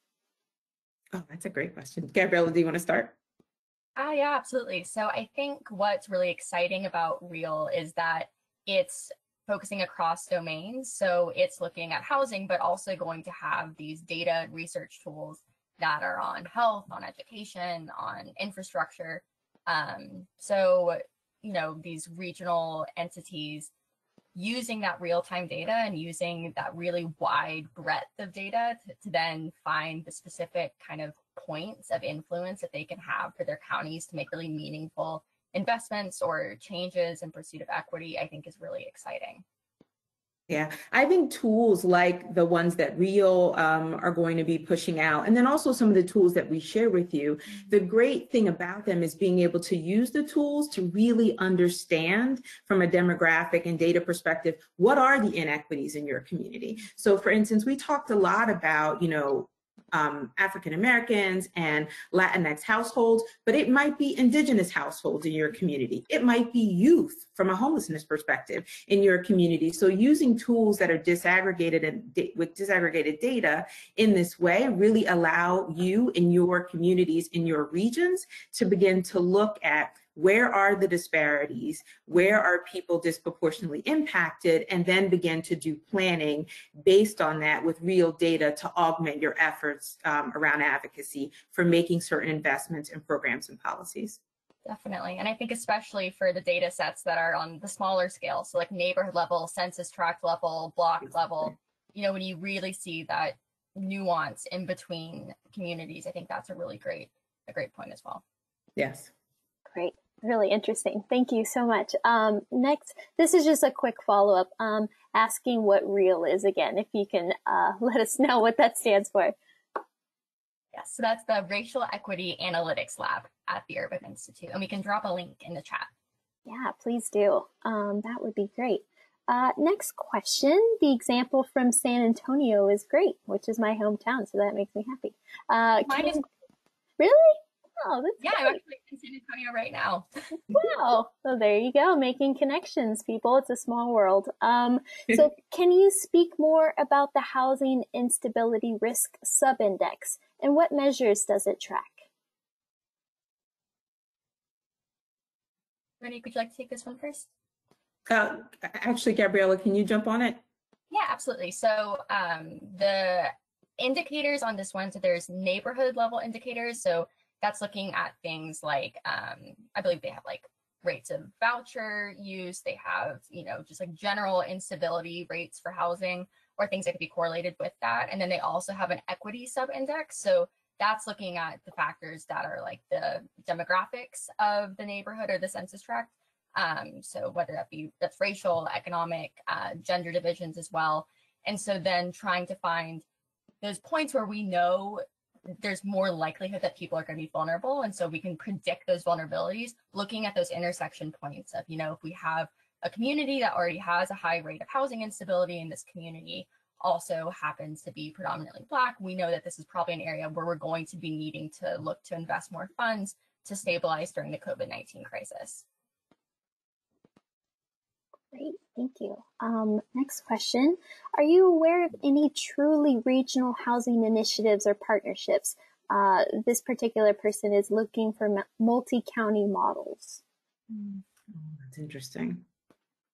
Oh, that's a great question. Gabriella, do you want to start? Ah, yeah, absolutely. So I think what's really exciting about REAL is that it's focusing across domains. So it's looking at housing, but also going to have these data and research tools that are on health, on education, on infrastructure. Um, so, you know, these regional entities using that real-time data and using that really wide breadth of data to, to then find the specific kind of points of influence that they can have for their counties to make really meaningful investments or changes in pursuit of equity, I think is really exciting. Yeah, I think tools like the ones that Real um, are going to be pushing out, and then also some of the tools that we share with you, mm-hmm. the great thing about them is being able to use the tools to really understand from a demographic and data perspective, what are the inequities in your community? So for instance, we talked a lot about, you know, um, African Americans and Latinx households, but it might be indigenous households in your community. It might be youth from a homelessness perspective in your community. So using tools that are disaggregated and with disaggregated data in this way really allow you in your communities, in your regions to begin to look at where are the disparities? Where are people disproportionately impacted? And then begin to do planning based on that with real data to augment your efforts um, around advocacy for making certain investments in programs and policies. Definitely. And I think especially for the data sets that are on the smaller scale, so like neighborhood level, census tract level, block level, you know, when you really see that nuance in between communities, I think that's a really great, a great point as well. Yes. Great really interesting. Thank you so much. Um, next, this is just a quick follow up um, asking what REAL is again, if you can uh, let us know what that stands for. Yes, so that's the Racial Equity Analytics Lab at the Urban Institute. And we can drop a link in the chat. Yeah, please do. Um, that would be great. Uh, next question. The example from San Antonio is great, which is my hometown, so that makes me happy. Uh, Mine can, is- really? Oh, that's yeah, great. I'm actually in San Antonio right now. wow. Well, there you go, making connections, people. It's a small world. Um, so, can you speak more about the housing instability risk subindex and what measures does it track? Rennie, would you like to take this one first? Uh, actually, Gabriella, can you jump on it? Yeah, absolutely. So um, the indicators on this one, so there's neighborhood level indicators. So that's looking at things like um, I believe they have like rates of voucher use. They have, you know, just like general instability rates for housing or things that could be correlated with that. And then they also have an equity sub index. So that's looking at the factors that are like the demographics of the neighborhood or the census tract. Um, so whether that be that's racial, economic, uh, gender divisions as well. And so then trying to find those points where we know there's more likelihood that people are going to be vulnerable. And so we can predict those vulnerabilities looking at those intersection points of, you know, if we have a community that already has a high rate of housing instability in this community also happens to be predominantly black, we know that this is probably an area where we're going to be needing to look to invest more funds to stabilize during the COVID-19 crisis. Great, thank you. Um, next question. Are you aware of any truly regional housing initiatives or partnerships? Uh, this particular person is looking for multi-county models. Oh, that's interesting.